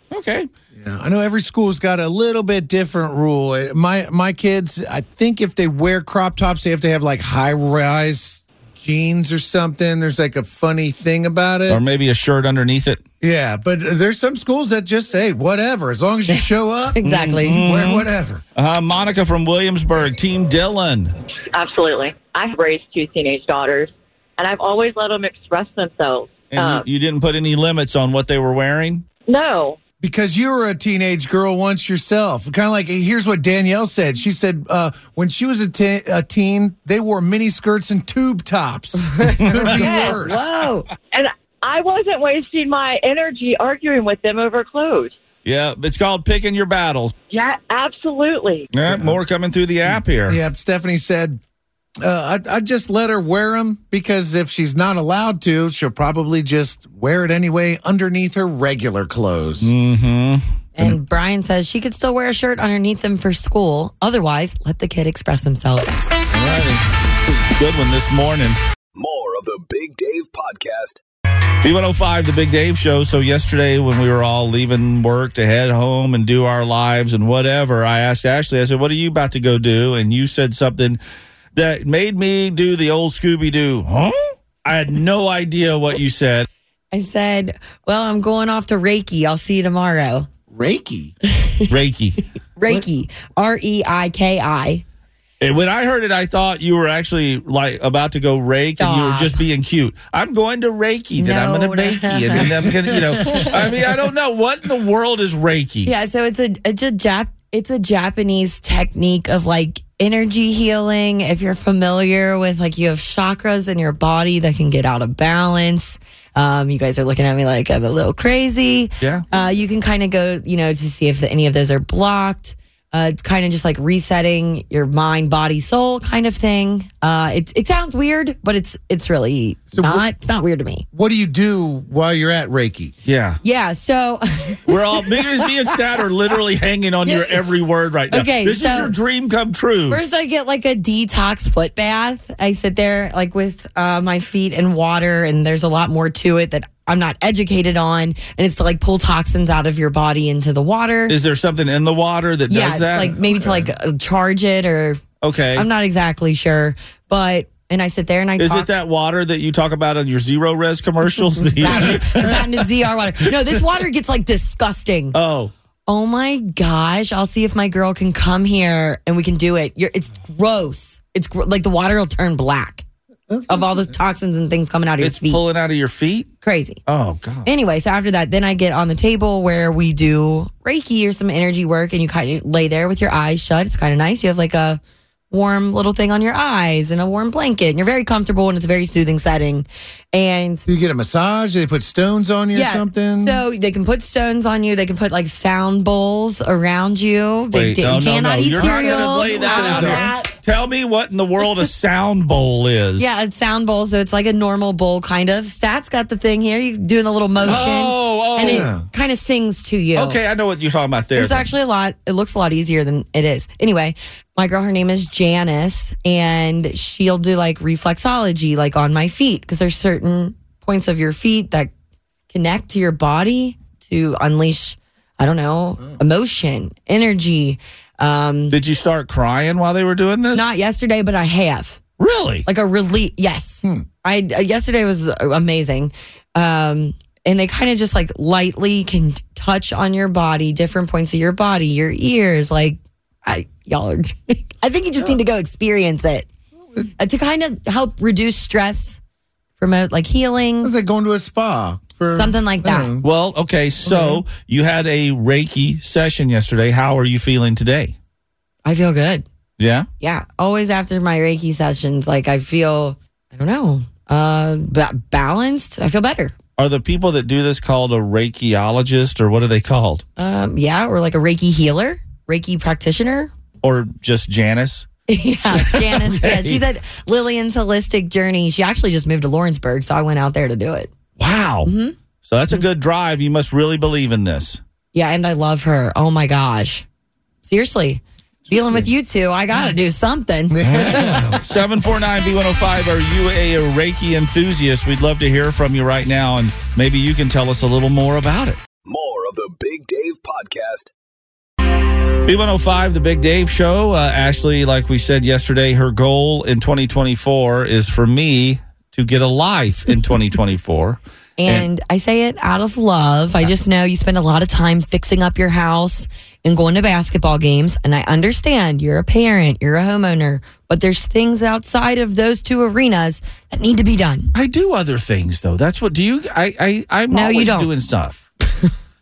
Okay. Yeah, I know every school's got a little bit different rule. My my kids, I think if they wear crop tops, they have to have like high rise jeans or something. There's like a funny thing about it. Or maybe a shirt underneath it. Yeah, but there's some schools that just say whatever, as long as you show up. Exactly. Wear whatever. Uh, Monica from Williamsburg, Team Dylan. Absolutely. I've raised two teenage daughters, and I've always let them express themselves. And Um, you, you didn't put any limits on what they were wearing? no. Because you were a teenage girl once yourself. Kind of like, here's what Danielle said. She said uh, when she was a, te- a teen, they wore mini skirts and tube tops. Could be Yes. worse. Whoa. And I wasn't wasting my energy arguing with them over clothes. Yeah, it's called picking your battles. Yeah, absolutely. Yeah, more coming through the app here. Yep. Stephanie said, uh, I, I just let her wear them because if she's not allowed to, she'll probably just wear it anyway underneath her regular clothes. Mm-hmm. And Brian says she could still wear a shirt underneath them for school. Otherwise, let the kid express themselves. Alrighty. Good one this morning. More of the Big Dave Podcast. B105, the Big Dave Show. So, yesterday when we were all leaving work to head home and do our lives and whatever, I asked Ashley, I said, What are you about to go do? And you said something that made me do the old Scooby Doo. Huh? I had no idea what you said. I said, Well, I'm going off to Reiki. I'll see you tomorrow. Reiki. Reiki. Reiki. R E I K I. And when I heard it, I thought you were actually like about to go rake and you were just being cute. I'm going to Reiki, then I'm going to Bakey, and then I'm going to, you know, I mean, I don't know. What in the world is Reiki? Yeah, so it's a it's a Jap it's a Japanese technique of like energy healing. If you're familiar with like you have chakras in your body that can get out of balance. Um, you guys are looking at me like I'm a little crazy. Yeah. Uh, you can kind of go, you know, to see if any of those are blocked. Uh, it's kind of just like resetting your mind, body, soul kind of thing. Uh, it it sounds weird, but it's it's really not. it's not weird to me. What do you do while you're at Reiki? Yeah. Yeah. So We're all, me, and- me and Stat are literally hanging on your every word right now. Okay, This is your dream come true. First, I get like a detox foot bath. I sit there like with uh, my feet in water, and there's a lot more to it that I'm not educated on. And it's to like pull toxins out of your body into the water. is there something in the water that yeah, does that? like maybe to like charge it, or okay. I'm not exactly sure. But and I sit there and I is talk. it that water that you talk about on your Zerorez commercials? The patented ZR water. No, this water gets like disgusting. oh, Oh my gosh! I'll see if my girl can come here and we can do it. You're, it's gross. It's gr- like the water will turn black of all the toxins and things coming out of your it's feet. pulling out of your feet? Crazy. Oh, God. Anyway, so after that, then I get on the table where we do Reiki or some energy work, and you kind of lay there with your eyes shut. It's kind of nice. You have like a warm little thing on your eyes and a warm blanket, and you're very comfortable, and it's a very soothing setting. And you get a massage? They put stones on you or something? so they can put stones on you. They can put like sound bowls around you. They, Wait, you no, no, cannot no. eat You're cereal. not going to lay that out That- Tell me what in the world a sound bowl is. Yeah, a sound bowl, so it's like a normal bowl kind of. Stats got the thing here. You doing the little motion, Oh, oh. and Yeah. it kind of sings to you. Okay, I know what you're talking about there. It's actually a lot. It looks a lot easier than it is. Anyway, my girl, her name is Janice, and she'll do like reflexology, like on my feet, because there's certain points of your feet that connect to your body to unleash, I don't know, emotion, energy. Um, Did you start crying while they were doing this? not yesterday, but I have. Really? Like a relief. Yes. Hmm. I uh, yesterday was amazing. Um, and they kind of just like lightly can touch on your body, different points of your body, your ears. Like, I, y'all are, I think you just need to go experience it uh, to kind of help reduce stress, promote like healing. It's like going to a spa for Something like that. Well, okay, so you had a Reiki session yesterday. How are you feeling today? I feel good. Yeah? Yeah. Always after my Reiki sessions, like I feel, I don't know, uh, ba- balanced. I feel better. Are the people that do this called a Reikiologist or what are they called? Um, yeah. Or like a Reiki healer, Reiki practitioner. Or just Janice? Yeah, Janice. yeah, she's at Lillian's Holistic Journey. She actually just moved to Lawrenceburg, so I went out there to do it. Wow. Mm-hmm. So that's a good drive. You must really believe in this. Yeah, and I love her. Oh my gosh. Seriously. Dealing with you two, I got to do something. 749B105, are you a Reiki enthusiast? We'd love to hear from you right now, and maybe you can tell us a little more about it. More of the Big Dave Podcast. B105, the Big Dave Show. Uh, Ashley, like we said yesterday, her goal in 2024 is for me to get a life in 2024. And I say it out of love. I just know you spend a lot of time fixing up your house and going to basketball games. And I understand you're a parent, you're a homeowner, but there's things outside of those two arenas that need to be done. I do other things though. That's what do you? I I I'm No, you always don't. doing stuff.